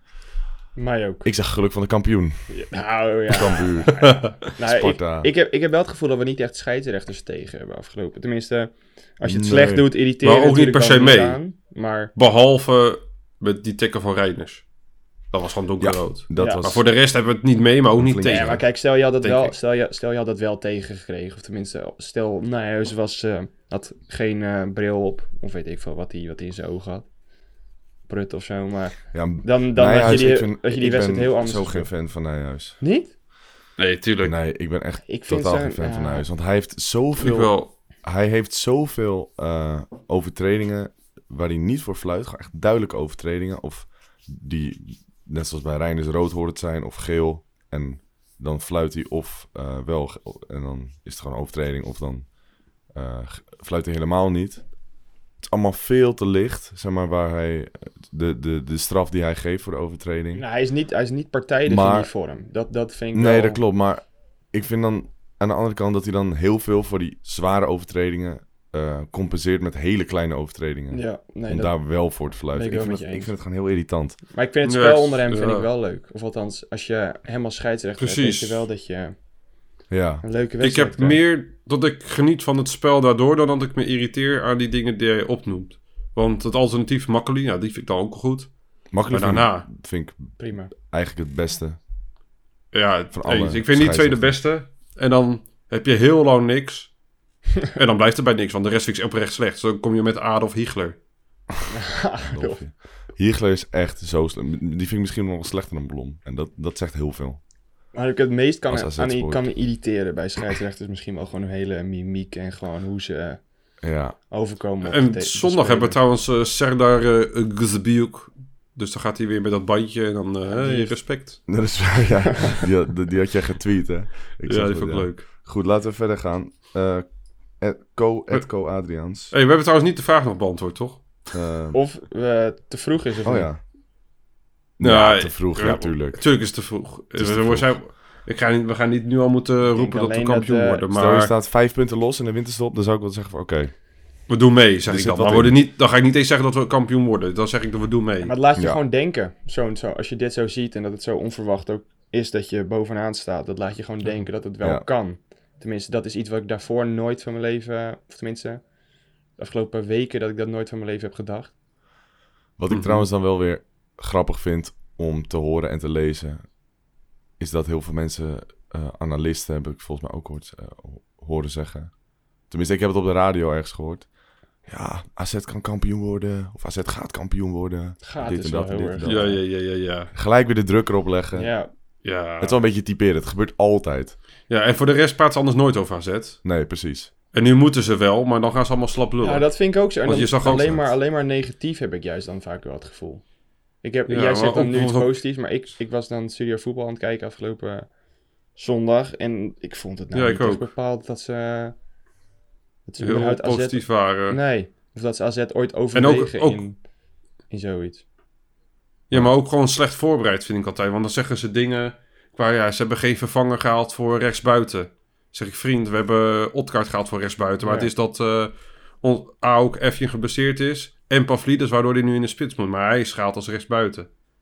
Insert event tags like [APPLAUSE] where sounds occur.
Mij ook. Ik zeg geluk van de kampioen. Nou ja. Kambuur. Nou, ik- Sparta. Ik, heb, ik heb wel het gevoel dat we niet echt scheidsrechters tegen hebben afgelopen. Tenminste, als je het Nee. slecht doet, irriteren Maar ook niet natuurlijk per se kan het mee. aan, maar Behalve met die tikken van Reiners. Dat was gewoon Ja, donkerrood. dat Ja. Maar was voor de rest hebben we het niet mee, maar ook niet Flink. tegen. ja, maar kijk, stel je had dat Denk wel, ik. stel je, stel je had dat wel tegengekregen. Of tenminste, stel Nijhuis was, eh, had geen eh, bril op. Of weet ik veel wat hij wat die in zijn ogen had. Prut of zo. Maar Nou Ja, m- dan, dan had Nijhuis, je die, ik vind- had je die ik wedstrijd ben heel anders. zo geen gespeeld. fan van Nijhuis. Niet? Nee, tuurlijk. Nee, ik ben echt Ik vind totaal zo'n- geen fan van ja. Nijhuis. Want hij heeft Ik zoveel, wel. hij heeft zoveel eh, overtredingen waar hij niet voor fluit. Gewoon Echt duidelijke overtredingen. Of die, net zoals bij Reinders, rood hoort het zijn of geel. En dan fluit hij of eh, wel. ge- En dan is het gewoon overtreding. Of dan eh, ge- fluit hij helemaal niet. Het is allemaal veel te licht, zeg maar, waar hij... De, de, de straf die hij geeft voor de overtreding. Nou, hij, is niet hij is niet partijdig in Maar- die vorm. Dat, dat vind ik Nee, wel- dat klopt. Maar ik vind dan aan de andere kant dat hij dan heel veel voor die zware overtredingen eh, compenseert met hele kleine overtredingen. Ja, nee, om dat- daar wel voor te fluiten. Ben Ik, ik wel vind, met het, je ik eens. vind het gewoon heel irritant. Maar ik vind het Ja, spel het- onder hem vind ja. ik wel leuk. Of althans, als je hem als scheidsrechter Precies. hebt, weet je wel dat je Ja, een leuke Ik wedstrijd heb krijgt. meer dat ik geniet van het spel daardoor dan dat ik me irriteer aan die dingen die hij opnoemt. Want het alternatief Makkeli, nou, die vind ik dan ook goed. makkelijk Maar daarna- vind, ik- vind ik Prima. eigenlijk het [LAUGHS] beste. Ja, Van eens. alle ik vind die twee de scheidsrechters. beste. En dan heb je heel lang [LAUGHS] niks. en dan blijft het bij niks, want de rest vind ik oprecht slecht. Zo kom je met Adolf Hitler. Dolfje. Hiegler is echt zo slecht. Die vind ik misschien nog wel slechter dan Blom. En dat, dat zegt heel veel. Waar ik het meest Als kan, AZ aan, sport. kan me irriteren bij scheidsrechters misschien wel gewoon hun hele mimiek en gewoon hoe ze eh, Ja. overkomen. op de te- En de zondag hebben we speler. trouwens eh, Serdar eh, Gzebiuk. Dus dan gaat hij weer met dat bandje en dan eh, hey, die- respect. Dat is, ja [LAUGHS] die, had, die had jij getweet, hè? Ik zag ja, die dat, vond ik ja. leuk. Goed, laten we verder gaan. Eh Ed- Co, Edco Adriaans. Hey, we hebben trouwens niet de vraag nog beantwoord, toch? Eh, Of eh, te vroeg is of oh niet. ja. Ja, te vroeg, eh, ja, tuurlijk. Tuurlijk is het te vroeg. is we, te we vroeg. Zijn, ik ga niet, we gaan niet nu al moeten roepen dat we alleen kampioen dat, eh, worden, Stel je maar staat vijf punten los in de winterstop, dan zou ik wel zeggen van oké. we doen mee, zeg Er ik zit wat dan. Maar we worden niet, dan ga ik niet eens zeggen dat we kampioen worden. Dan zeg ik dat we doen mee. Maar het laat je Ja. gewoon denken. Zo en zo. Als je dit zo ziet en dat het zo onverwacht ook is dat je bovenaan staat. Dat laat je gewoon denken dat het wel Ja. kan. Tenminste, dat is iets wat ik daarvoor nooit van mijn leven... Of tenminste, de afgelopen weken dat ik dat nooit van mijn leven heb gedacht. Wat ik trouwens dan wel weer grappig vind om te horen en te lezen, is dat heel veel mensen, eh, analisten heb ik volgens mij ook hoort, eh, horen zeggen. Tenminste, ik heb het op de radio ergens gehoord. Ja, AZ kan kampioen worden, of AZ gaat kampioen worden. Gaat Dit is en wel dat en heel dit en erg. dat. Ja, ja, ja, ja, ja. Gelijk weer de druk erop leggen. Ja, Ja. Het is wel een beetje typeren, het gebeurt altijd. ja, en voor de rest praat ze anders nooit over AZ. Nee, precies. En nu moeten ze wel, maar dan gaan ze allemaal slap lullen. Ja, dat vind ik ook zo. En Want dan, je zag ook alleen, dat. maar, alleen maar negatief heb ik juist dan vaak wel het gevoel. Ik heb, Ja, jij maar zegt dan ook nu iets bijvoorbeeld- positiefs, maar ik, ik was dan studio voetbal aan het kijken afgelopen zondag. En ik vond het nou Ja, niet ik echt ook. bepaald dat ze, dat ze heel überhaupt positief eh, AZ... waren. Nee, of dat ze AZ ooit overwegen ook- In, in zoiets. Ja, maar ook gewoon slecht voorbereid vind ik altijd. Want dan zeggen ze dingen qua, ja, ze hebben geen vervanger gehaald voor rechtsbuiten. Dan Zeg ik, vriend, we hebben Otkaart gehaald voor rechtsbuiten. Maar Ja. het is dat eh on- Aok Effje geblesseerd is. En Pavlidis, waardoor hij nu in de spits moet. Maar hij is gehaald als rechtsbuiten.